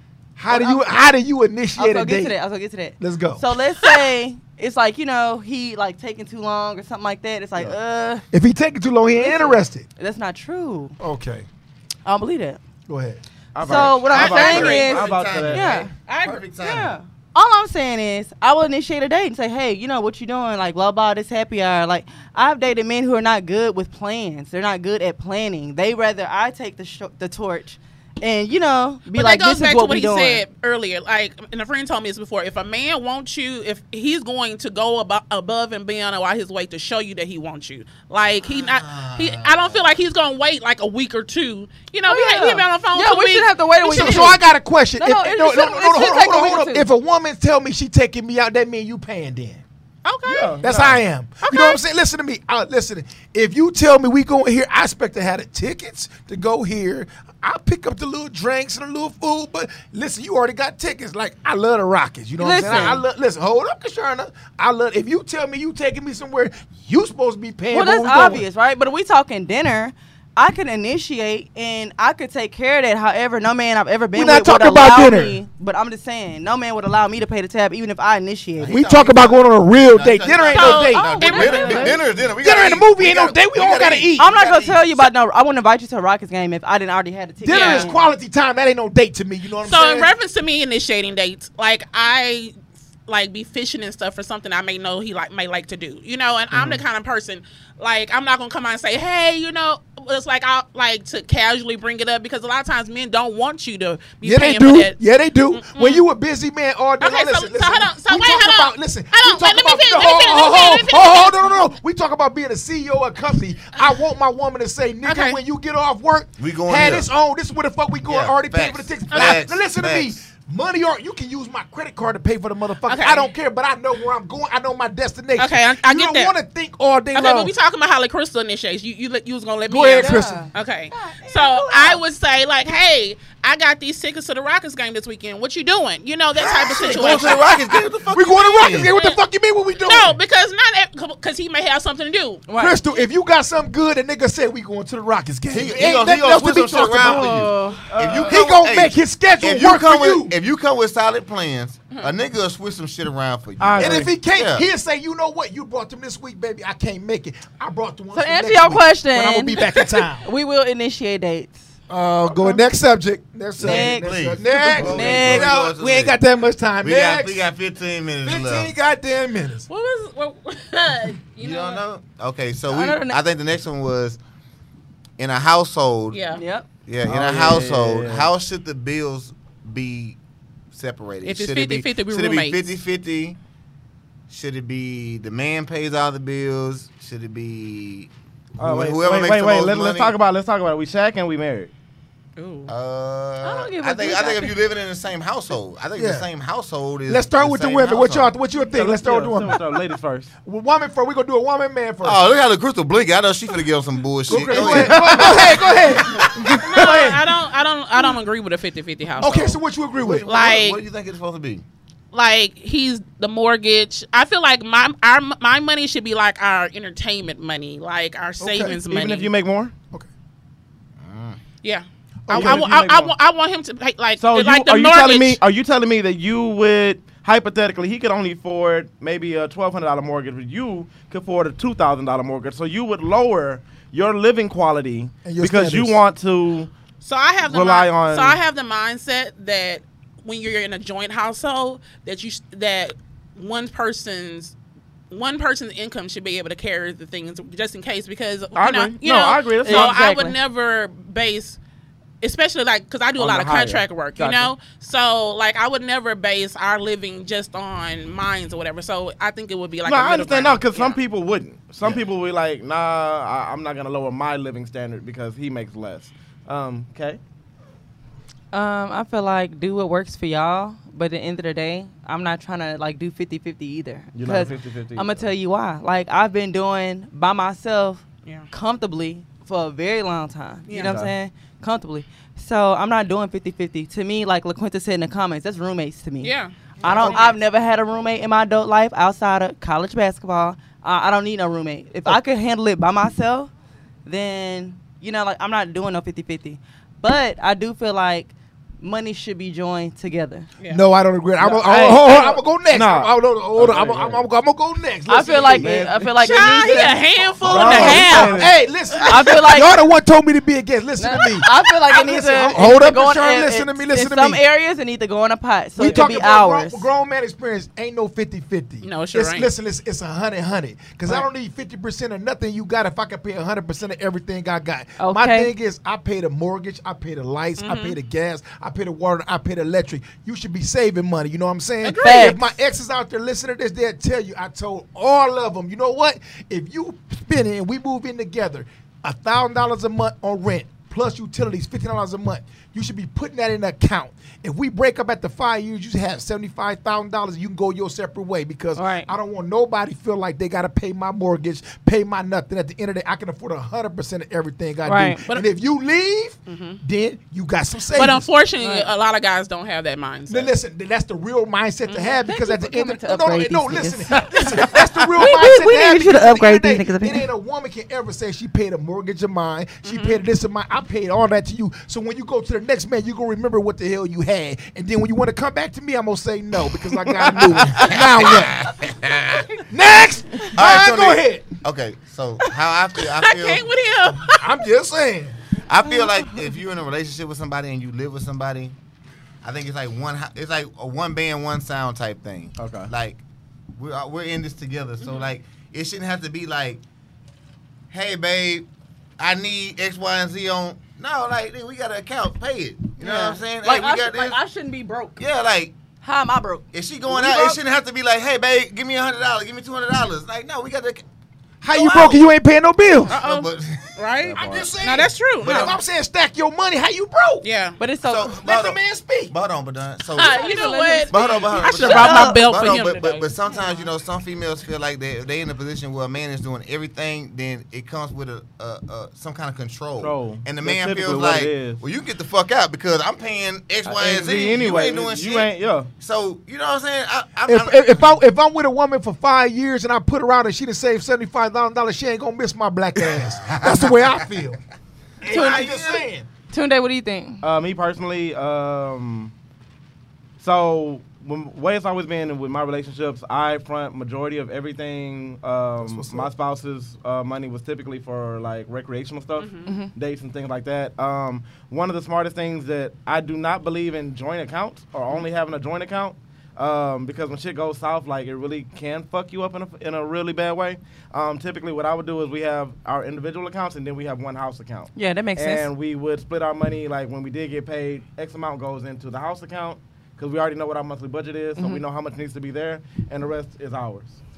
How do you how do you I was initiate a gonna get to that. date? I was gonna get to that. Let's Oh. go. So let's say it's like you know he like taking too long or something like that. It's like uh, If he taking too long, he ain't interested. that's not true. Okay, I don't believe that. go ahead. I've so already- what I'm I've already- saying I've is- already said that. Yeah, I agree. Perfect timing. yeah. All I'm saying is I will initiate a date and say, hey, you know what you doing? Like blah blah. This happy hour. Like I've dated men who are not good with plans. They're not good at planning. They rather I take the sh- the torch, and you know be But like that goes this back is what to what we he doing. said earlier. Like, and a friend told me this before. If a man wants you, if he's going to go abo- above and beyond or out his way to show you that he wants you, like he not, he. I don't feel like he's gonna wait like a week or two. You know, Oh, he ain't- he yeah. been on the phone. Yeah, for we weeks. should have to wait a week should So, or be- so I got a question. No, if, no, it- no, it no, should- no, it no, should hold take on, a hold on, week or hold on. two. If a woman tell me she taking me out, that mean you paying then. Okay. Oh, That's how I am. You know what I'm saying? Listen to me. Uh, listen, if you tell me we going here, I expect to have the tickets to go here. I pick up the little drinks and the little food, but listen, you already got tickets. Like I love the Rockets. You know what I'm saying? I, I Listen. love. Listen, hold up, Kashana. I love. If you tell me you taking me somewhere, you supposed to be paying. Well, where that's we going. obvious, right? But if we talking dinner, I could initiate and I could take care of that. However, no man I've ever been We're with not would talking about allow dinner. me. But I'm just saying, no man would allow me to pay the tab, even if I initiated. We talk about going on a real No, date. no, Dinner ain't no, no no, date. no, Dinner, Dinner- dinner, dinner, is dinner. We Dinner gotta in the eat. movie We ain't no gotta- date. We all gotta eat. I'm not We gonna tell you eat. about no. I wouldn't invite you to a Rockets game if I didn't already have the ticket. Dinner Yeah. is quality time. That ain't no date to me. You know what I'm So saying? in reference to me initiating dates, like I like be fishing and stuff for something I may know he like may like to do, you know. And I'm the Mm-hmm. kind of person like I'm not gonna come out and say, hey, you know, it's like I like to casually bring it up because a lot of times men don't want you to be Yeah, they paying do. for that. Yeah, they do. When you a busy man all day, Okay, long, so- listen, so listen. hold on. So we wait, talk hold about, on. Listen, Hold we on. talk Wait, let me about, finish, no, let me finish, hold, hold, let me hold, finish, let me hold, no, no, no. We talk about being a CEO of company. I want my woman to say, nigga, Okay. when you get off work, We going had here. this on. This is where the fuck we going. Yeah, already paid for facts, the tickets. facts, Now, listen to me. facts. Money or you can use my credit card to pay for the motherfucker. Okay. I don't care, but I know where I'm going. I know my destination. Okay, I- I you get don't that. want to think all day Okay, long. but we talking about how like Crystal initiates. You you let- you was gonna let Go me ahead, in. Crystal. Okay. So I would say like, hey, I got these tickets to the Rockets game this weekend. What you doing? You know that type of Going to the situation. Rockets game. What the fuck? we you going to mean? Rockets game. What the fuck you mean? What we doing? No, because not because he may have something to do. Crystal, if you got something good, a nigga said we going to the Rockets game. He, he, Ain't gonna, he nothing gonna else to switch be some shit talking around about. Uh, for you. If you He come- gonna hey, make his schedule if you work for come you. Mm-hmm. with, If you come with solid plans, a nigga will switch some shit around for you. I and agree. if he can't, Yeah. he'll say, "You know what? You brought them this week, baby. I can't make it. I brought the one." So for answer next your week, When I'm gonna question. be back in town. We will initiate dates. uh, go with next subject. Next Next. subject. Next. Please. Next. Next. No, we ain't got that much time. we next. got we got 15 minutes Fifteen left. goddamn minutes. What was what, you, You know? don't what? know? Okay, so I we. don't know. I think the next one was in a household. Yeah. Yep. Yeah, in Oh, a yeah, yeah, household, yeah, yeah. how should the bills be separated? If it's should it be- 50-50, we should roommates. it be 50-50? Should it be the man pays all the bills? Should it be Oh, wh- wait, whoever Oh, wait, makes wait, the wait. most Let, money? us talk about. Let's talk about it. We shack and we married. Ooh. Uh, I, don't give a think dick. I think if you're living in the same household, I think Yeah. the same household is. Let's start with the same women. What y'all? household. What you think? Let's start with the women. So, ladies first. Well, Woman first. We gonna do a woman, man first. Oh, look how the crystal blinking. I know she finna give him some bullshit. Okay, Go go, ahead. ahead. go ahead. Go ahead. No, I don't. I don't. I don't agree with a 50-50 household. Okay, so what you agree with? What- Like- what do you think it's supposed to be? like he's the mortgage. I feel like my our my money should be like our entertainment money, like our savings money. Even if you make more. Okay. yeah. Okay. I, I, If you I, make I, more. want- I want him to pay, like So you, like the are you mortgage. telling me? Are you telling me that you would hypothetically he could only afford maybe a twelve hundred dollar mortgage, but you could afford a two thousand dollar mortgage? So you would lower your living quality And your because standards. you want to. So I have the rely mind- on- So I have the mindset that when you're in a joint household, that you s- that one person's one person's income should be able to carry the things just in case because I you know, agree. you No, know, I agree. That's so not- I Exactly. would never base. Especially like, cause I do a On lot the of higher. contract work, Gotcha. you know. So like, I would never base our living just on mines or whatever. So I think it would be like. no, a I middle understand now ground. because some Yeah. people wouldn't. Some people would be like, nah, I, I'm not gonna lower my living standard because he makes less. Um, okay. Um, I feel like do what works for y'all, but at the end of the day, I'm not trying to like do 50-50 either. You're not a 50-50 I'm gonna either. tell you why. Like I've been doing by myself Yeah. comfortably for a very long time. You Yeah. know what I'm Okay. saying? Comfortably. So I'm not doing 50-50. To me, like LaQuinta said in the comments, that's roommates to me. Yeah. I don't. I've never had a roommate in my adult life outside of college basketball. Uh, I don't need no roommate. If I could handle it by myself, then you know, like I'm not doing no 50-50. But I do feel like money should be joined together. Yeah. No, I don't agree. I'm gonna hey, I'm gonna go next. Nah. I'm, gonna- hold on, Okay, I'm, go gonna- I'm, ahead. gonna- I'm gonna go next. I Listen feel to like me, it, man. I feel like it Child, he needs a to- handful Bro, and a half. Hey, listen. I feel like- y'all the one told me to be against. Listen to me. I feel like I- it needs listen, to ho- it hold needs to up, go in- Deshaun, in- listen to in- me, listen in to some me. areas, it needs to go in a pot, so we it could talking be about grown- hours. Grown, man experience ain't no 50 50. No, it sure it's, ain't. Listen, listen, it's a hundred hundred. Because I don't need 50% of nothing you got if I could pay 100% of everything I got. My Okay. Mm-hmm. thing is, I pay the mortgage, I pay the lights, I pay the gas, I pay the water, I pay the electric. You should be saving money. You know what I'm saying? Agreed. If Facts. my exes out there listening to this, they'll tell you, I told all of them, you know what? If you spend it and we move in together, a thousand dollars a month on rent plus utilities, fifteen dollars a month. You should be putting that in an account. If we break up at the five years, you should have seventy five thousand dollars. You can go your separate way because Right. I don't want nobody feel like they got to pay my mortgage, pay my nothing. At the end of the day, I can afford hundred percent of everything I Right. do. But- and if you leave, then you got some savings. But unfortunately, a lot of guys don't have that Then mindset. listen, th- that's the real mindset Mm-hmm. to have because at you the for end of coming no, to no, upgrade no, these listen, niggas. listen, that's the real We- we- mindset. we to have need you to because at the upgrade end these of the day, niggas. It ain't a woman can ever say she paid a mortgage of mine, she Mm-hmm. paid this of mine, I paid all that to you. So when you go to the next man, you gonna remember what the hell you had, and then when you want to come back to me, I'm gonna say no because I got a new one. Now what? next, All right, Mine, so go then- ahead. Okay, so how I feel, I I feel, came with him. I'm just saying. I feel like if you're in a relationship with somebody and you live with somebody, I think it's like one, ho- it's like a one band, one sound type thing. Okay. Like we're all- we're in this together, so Mm-hmm. like it shouldn't have to be like, hey babe, I need X, Y, and Z on. No, like nigga, we got an account, pay it. You know what I'm saying? hey, Like, we I got should, like this. I shouldn't be broke. yeah, like How am I broke? if she going We out, broke. it shouldn't have to be like, hey babe, give me a hundred dollars, give me two hundred dollars. Like no, we got the. Oh, How you broke? and You ain't paying no bills. Uh-oh. but, right? I'm just saying. No, that's true. But No. if I'm saying stack your money, how you broke? yeah. But it's so, so. Let hold the on. man speak. But hold on, but done. So Uh, you know what? But hold on, but hold on. I should have brought my belt But for no, him but, today. but, but sometimes you know some females feel like they they in a position where a man is doing everything, then it comes with a, a, a some kind of control, Control. and the That's man typically feels what like, it is. well, you get the fuck out because I'm paying X, Y, and Z. You anyway, ain't doing shit. you ain't yeah. So you know what I'm saying? I, I'm, If, I'm, if, if I if I'm with a woman for five years and I put her out and she done saved seventy five thousand dollars, she ain't gonna miss my black ass. That's the way I feel. And I'm just saying. Tunde, what do you think? Uh, me personally, um, so when way it's always been with my relationships, I front majority of everything. Um, what's my up. spouse's uh, money was typically for like recreational stuff, dates and things like that. Um, one of the smartest things that I do not believe in joint accounts or only having a joint account. Um, because when shit goes south, like it really can fuck you up in a, in a really bad way. Um, typically, what I would do is we have our individual accounts and then we have one house account Yeah, that makes sense. and we would split our money like when we did get paid x amount goes into the house Mm-hmm. account because we already know what our monthly budget is so we know how much needs to be there and the rest is ours